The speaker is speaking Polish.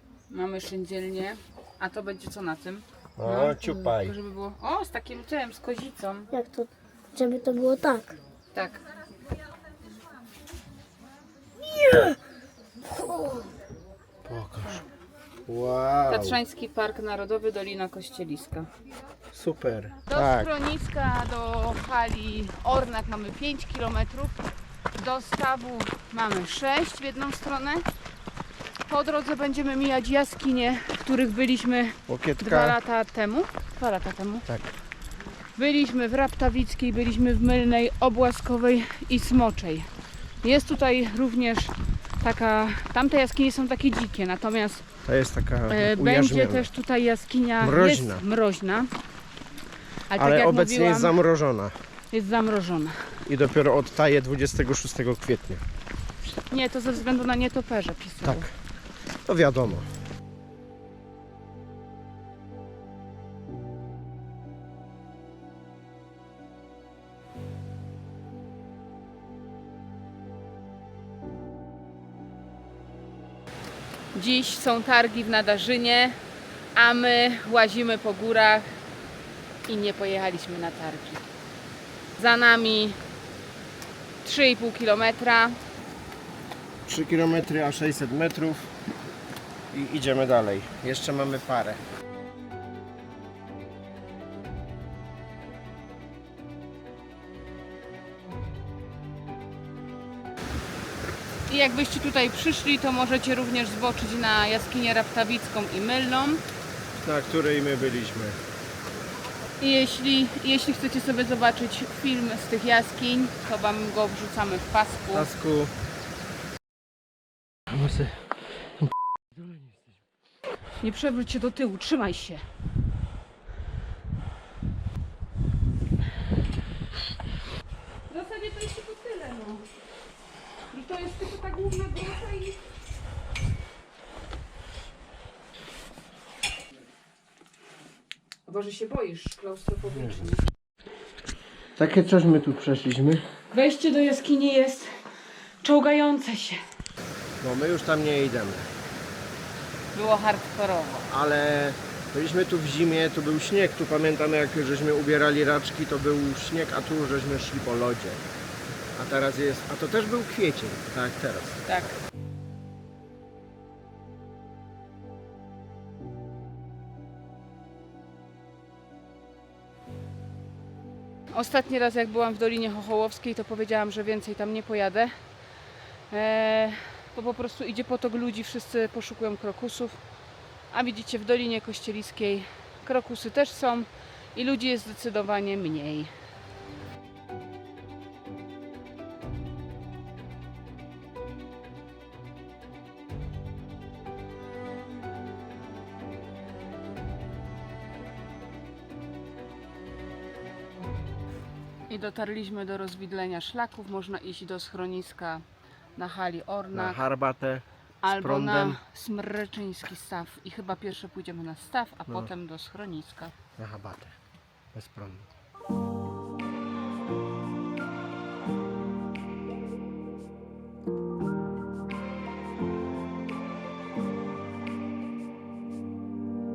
mamy szyndzielnię, a to będzie co na tym? o ciupaj. To żeby było... O, z takim tym, z kozicą. Jak to? Żeby to było tak. Tak. Pokaż. Wow, Tatrzański Park Narodowy Dolina Kościeliska. super. Do Tak, schroniska, do hali Ornak mamy 5 km. Do stawu mamy 6 w jedną stronę. Po drodze będziemy mijać jaskinie, w których byliśmy dwa łokietka. lata temu. Dwa lata temu. Tak. Byliśmy w Raptawickiej, byliśmy w Mylnej, Obłaskowej i Smoczej. Jest tutaj również taka, tamte jaskinie są takie dzikie, natomiast To jest taka e, będzie też tutaj jaskinia Mroźna. jest mroźna. Ale, Ale tak obecnie mówiłam, jest zamrożona jest zamrożona. i dopiero odtaje 26 kwietnia. Nie, to ze względu na nietoperze pisało. Tak, to wiadomo. Dziś są targi w Nadarzynie, a my łazimy po górach i nie pojechaliśmy na targi. Za nami 3,5 kilometra. 3 km a 600 metrów i idziemy dalej. Jeszcze mamy parę. Jakbyście tutaj przyszli, to możecie również zboczyć na jaskinię Raptawicką i Mylną. Na której my byliśmy. I jeśli, jeśli chcecie sobie zobaczyć film z tych jaskiń, to Wam go wrzucamy w pasku. Pasku. Nie przewróć się do tyłu, trzymaj się. W zasadzie to jest tylko tyle, no. I to jest tylko ta główna droga i... Chyba, że się boisz klaustrofobicznie. Takie coś my tu przeszliśmy. Wejście do jaskini jest czołgające się. No my już tam nie idziemy. Było hardkorowo. Ale byliśmy tu w zimie, tu był śnieg. Tu pamiętam jak żeśmy ubierali raczki, to był śnieg, a tu żeśmy szli po lodzie. A teraz jest, a to też był kwiecień, tak teraz. Tak. Ostatni raz jak byłam w Dolinie Chochołowskiej to powiedziałam, że więcej tam nie pojadę. Eee, bo po prostu idzie potok ludzi, wszyscy poszukują krokusów. A widzicie w Dolinie Kościeliskiej krokusy też są i ludzi jest zdecydowanie mniej. Dotarliśmy do rozwidlenia szlaków. Można iść do schroniska na hali Na Ornak herbatę. albo prądem. na Smryczyński staw. I chyba pierwsze pójdziemy na staw, a No. potem do schroniska. Na herbatę. Bez prądu.